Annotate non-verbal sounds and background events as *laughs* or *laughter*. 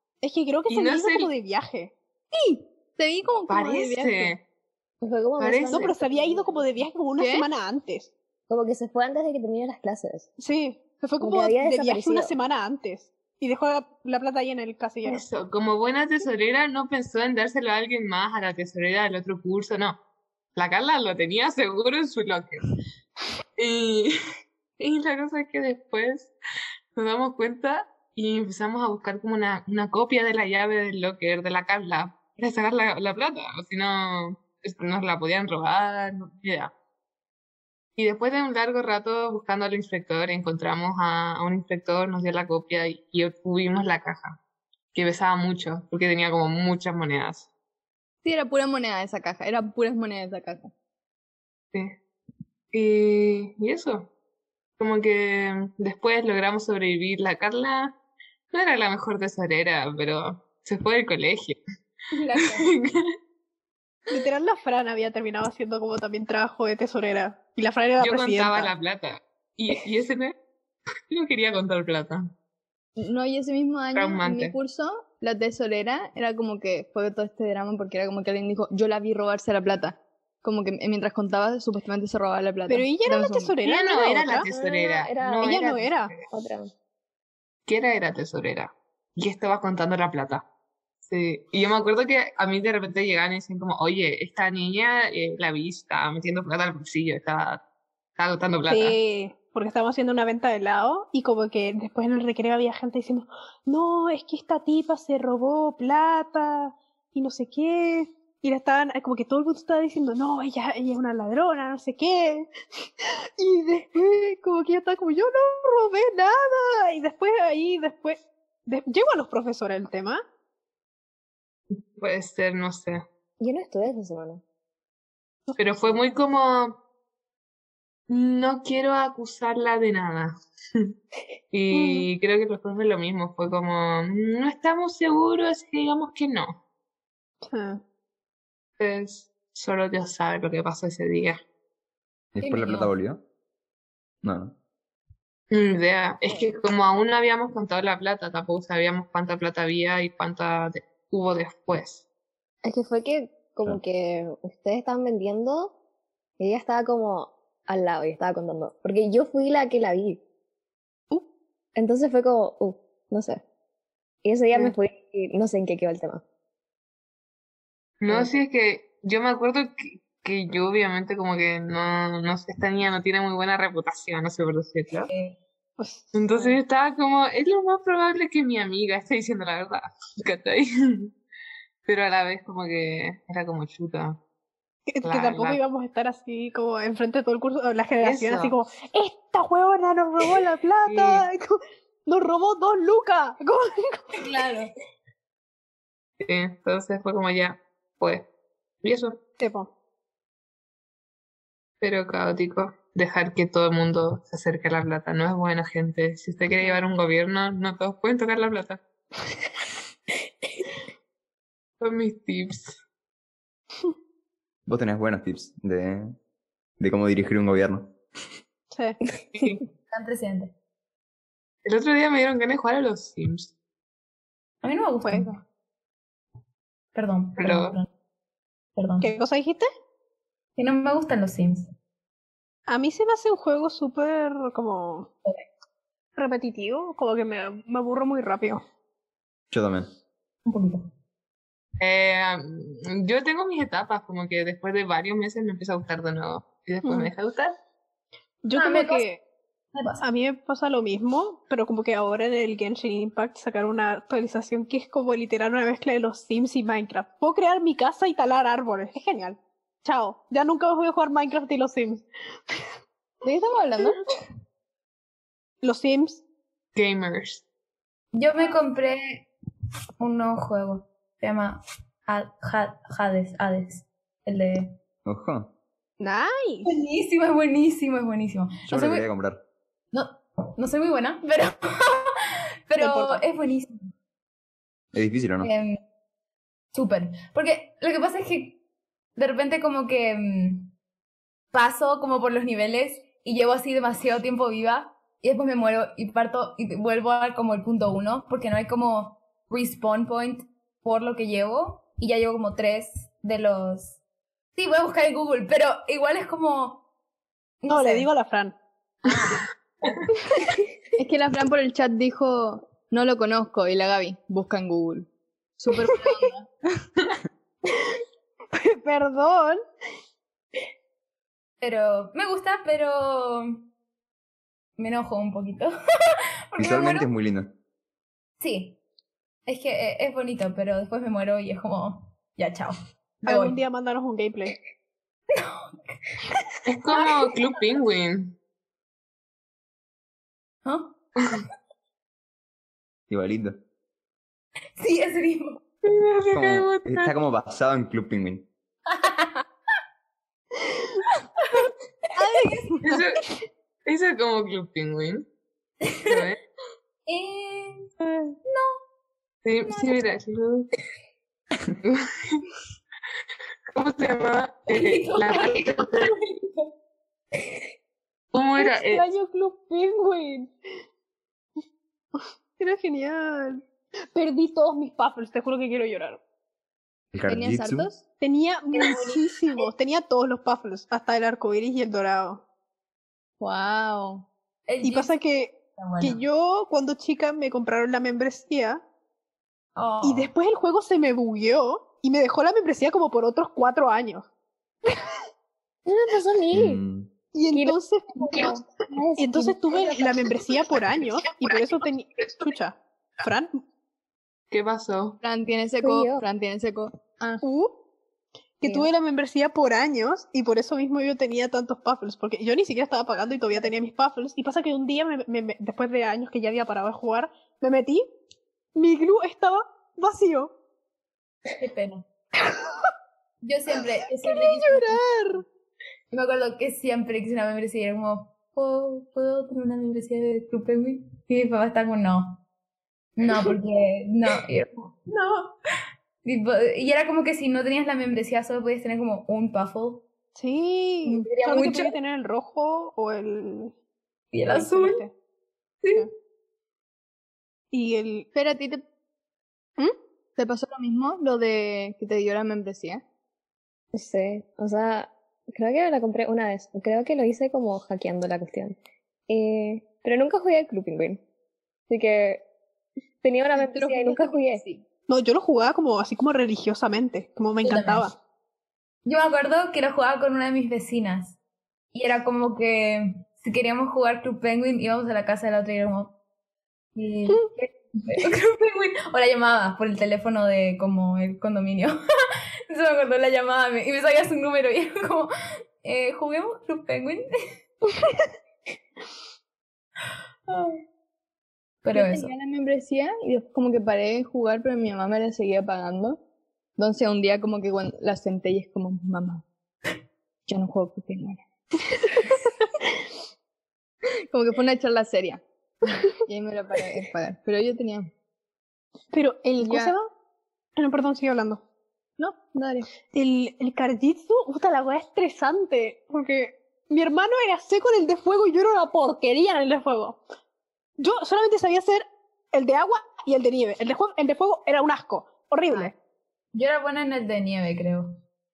Es que creo que Y se no me es hizo como el- de viaje. Se vi como, como de viaje. Parece. Fue como, más Parece- antes, No, pero se había ido como de viaje como una ¿Qué? semana antes. como que se fue antes de que terminen las clases. Sí, se fue Como como que había de viaje una desaparecido. semana antes. Y dejó la, la plata ahí en el casillero. Eso, como buena tesorera no pensó en dárselo a alguien más, a la tesorera del otro curso, no. La Carla lo tenía seguro en su locker. Y, *laughs* y la cosa es que después nos damos cuenta y empezamos a buscar como una, una copia de la llave del locker de la Carla para sacar la, la plata, o si no, es- nos la podían robar, no idea. Y después de un largo rato buscando al inspector, encontramos a, a un inspector, nos dio la copia y, y obtuvimos la caja que pesaba mucho, porque tenía como muchas monedas. Sí, era pura moneda esa caja. Era puras monedas esa caja. *laughs* Sí. Y, y eso. Como que después logramos sobrevivir. La Carla no era la mejor tesorera, pero se fue del colegio. *laughs* Literal, la Fran había terminado haciendo como también trabajo de tesorera. Y la Fran era la Yo presidenta. contaba la plata. Y, y ese mes no *laughs* quería contar plata. No, y ese mismo año en mi Traumante. curso, la tesorera era como que fue todo este drama porque era como que alguien dijo, yo la vi robarse la plata. Como que mientras contaba, supuestamente se robaba la plata. Pero ella era la Dame un segundo. tesorera. Ella no era otra? la tesorera. No, era- Ella no era. tesorera. Otra. Kiera era tesorera. Y estaba contando la plata. Sí. Y yo me acuerdo que a mí de repente llegaban y decían como, oye, esta niña eh, la vi, estaba metiendo plata al bolsillo, estaba, estaba contando plata. Sí. porque estábamos haciendo una venta de helado y como que después en el recreo había gente diciendo, no, es que esta tipa se robó plata y no sé qué. Y la estaban, como que todo el mundo estaba diciendo, no, ella, ella es una ladrona, no sé qué. *laughs* Y después, como que yo estaba como, yo no robé nada. Y después ahí, después, de- llego a los profesores el tema. Puede ser, no sé. Yo no estuve esta semana. Pero fue muy como. No quiero acusarla de nada. *laughs* y creo que los profes lo mismo. Fue como. No estamos seguros, así que digamos que no. Ah, Entonces, solo Dios sabe lo que pasó ese día. ¿Y después la plata volvió? No, no. Ni idea. Es que como aún no habíamos contado la plata, tampoco sabíamos cuánta plata había y cuánta de- hubo después. Es que fue que como Ah. Claro. que ustedes estaban vendiendo y ella estaba como al lado y estaba contando. Porque yo fui la que la vi. Entonces fue como, uh, no sé. Y ese día me Mm. fui y no sé en qué quedó el tema. No, Claro. sí, es que yo me acuerdo que, que yo obviamente como que no, no sé, esta niña no tiene muy buena reputación, no sé por decirlo. Eh, pues, Entonces yo estaba como, es lo más probable que mi amiga esté diciendo la verdad, *laughs* ¿cachai? Pero a la vez como que era como chuta. *laughs* Que, que Claro, tampoco claro. íbamos a estar así como enfrente de todo el curso, o la generación, así Eso. como, esta huevona nos robó *laughs* la plata, *laughs* como, nos robó dos lucas. *laughs* como- *laughs* claro. Sí, Entonces fue como ya, pues, y eso, Tipo, pero caótico. Dejar que todo el mundo se acerque a la plata, no es buena gente. Si usted quiere llevar un gobierno, no todos pueden tocar la *laughs* plata. Son mis tips. Vos tenés buenos tips de, de cómo dirigir un gobierno. sí. Sí. Tan presente. El otro día me dieron ganas de jugar a los Sims. A mí no me gusta. Juego. Perdón, Pero- perdón. Perdón. perdón. ¿Qué cosa dijiste? Que no me gustan los Sims. A mí se me hace un juego súper como repetitivo, como que me, me aburro muy rápido. Yo también. Un poquito. Eh, mm, yo tengo mis etapas, como que después de varios meses me empieza a gustar de nuevo. Y después me Ujú. deja de gustar. Yo Ah, como me pasa. que Me pasa. a mí me pasa lo mismo, pero como que ahora en el Genshin Impact sacaron una actualización que es como literal una mezcla de los Sims y Minecraft. Puedo crear mi casa y talar árboles, es genial. Chao, ya nunca más voy a jugar Minecraft y los Sims. ¿De qué estamos hablando? Los Sims, Gamers. Yo me compré un nuevo juego. Se llama Ha- Ha- Hades. Hades. El de. Ojo. nice. Buenísimo, es buenísimo, es buenísimo. No Yo me soy, lo muy, quería comprar. no, no soy muy buena, pero. *laughs* pero importa. es buenísimo. ¿Es difícil o Eh, no? Em, Súper. Porque lo que pasa es que de repente como que em, paso como por los niveles y llevo así demasiado tiempo viva y después me muero y parto y vuelvo a como el punto uno porque no hay como respawn point por lo que llevo y ya llevo como tres de los... Sí, voy a buscar en Google, pero igual es como... No, le sé. digo a la Fran. *laughs* Es que la Fran por el chat dijo, no lo conozco, y la Gaby, busca en Google. Súper buena onda. Perdón. Pero me gusta, pero... Me enojo un poquito. *laughs* porque me muero Visualmente es muy lindo. Sí, es que eh, es bonito, pero después me muero y es como, ya, chao. Me Algún voy. día mandanos un gameplay. Es como Club Penguin. ¿Ah? Igualito. Sí, ese mismo. Me deja de *laughs* Como- gustar. está como basado en Club Penguin. Eso, eso es como Club *laughs* Penguin. ¿Lo ves? *laughs* Eh, Sí, sí, mira, Club. *laughs* ¿Cómo se llama? Eh, *laughs* la- *laughs* ¿Cómo era? Eh, Extraño Este Club Penguin. *laughs* Era genial. Perdí todos mis puffles, te juro que quiero llorar. El ¿Tenías Karjitsu. hartos? Tenía muchísimos, tenía todos los puffles, hasta el arco iris y el dorado. Wow. el Y jeep pasa que, está bueno. que yo, cuando chica, me compraron la membresía Oh. y después el juego se me bugueó y me dejó la membresía como por otros cuatro años. No me pasó a mí. Mm, Y entonces, Quiero- como- entonces tuve la membresía por año y por eso tenía. Escucha, Fran, ¿Qué pasó? Fran tiene yo. seco, Fran tiene seco. Ah, U, que Ya. tuve la membresía por años y por eso mismo yo tenía tantos puffles, porque yo ni siquiera estaba pagando y todavía tenía mis puffles. Y pasa que un día, me- me- me- después de años que ya había parado de jugar, me metí, mi glue estaba vacío. Qué pena. Yo siempre, yo siempre quise- ¡Llorar! yo me acuerdo que siempre quise una membresía y era como, ¿puedo, ¿puedo tener una membresía de Club Penguin? Y mi papá está como, no. No, porque *laughs* no. Y era como, no. Tipo, Y era como que si no tenías la membresía solo podías tener como un puffle Sí, Quería solo que mucho. podía tener el rojo o el, y el o el azul. celeste. Sí. Y el... pero a ti te... ¿Mm? ¿Te pasó lo mismo? Lo de que te dio la membresía. No sé, o sea, creo que la compré una vez. Creo que lo hice como hackeando la cuestión. Eh, pero nunca jugué al Club Penguin. Así que tenía una Pero membresía y nunca jugaste jugué. Sí. No, yo lo jugaba como así como religiosamente, como me Yo también. encantaba. Yo me acuerdo que lo jugaba con una de mis vecinas. Y era como que si queríamos jugar Club Penguin, íbamos a la casa de la otra y era como. "Eh, Mm. *laughs* Club Penguin. O la llamaba por el teléfono de como el condominio. *laughs* Entonces me acuerdo, la llamaba me- y me sabía su número y era como. Eh, ¿Juguemos *laughs* Club Penguin? *laughs* Ay. Pero yo eso. tenía la membresía y después como que paré de jugar, pero mi mamá me la seguía pagando. Entonces un día como que cuando la senté y es como, mamá, yo no juego porque no era". *laughs* como que fue una charla seria. Y ahí me la paré de pagar. Pero yo tenía... Pero el... ¿Cómo Ya. se llama? Ah, No, perdón, sigue hablando. No, dale. El, el karjitsu, puta, la weá estresante. Porque mi hermano era seco en el de fuego y yo era una porquería en el de fuego. Yo solamente sabía hacer el de agua y el de nieve. El de, jue- el de fuego era un asco. Horrible. Yo era buena en el de nieve, creo.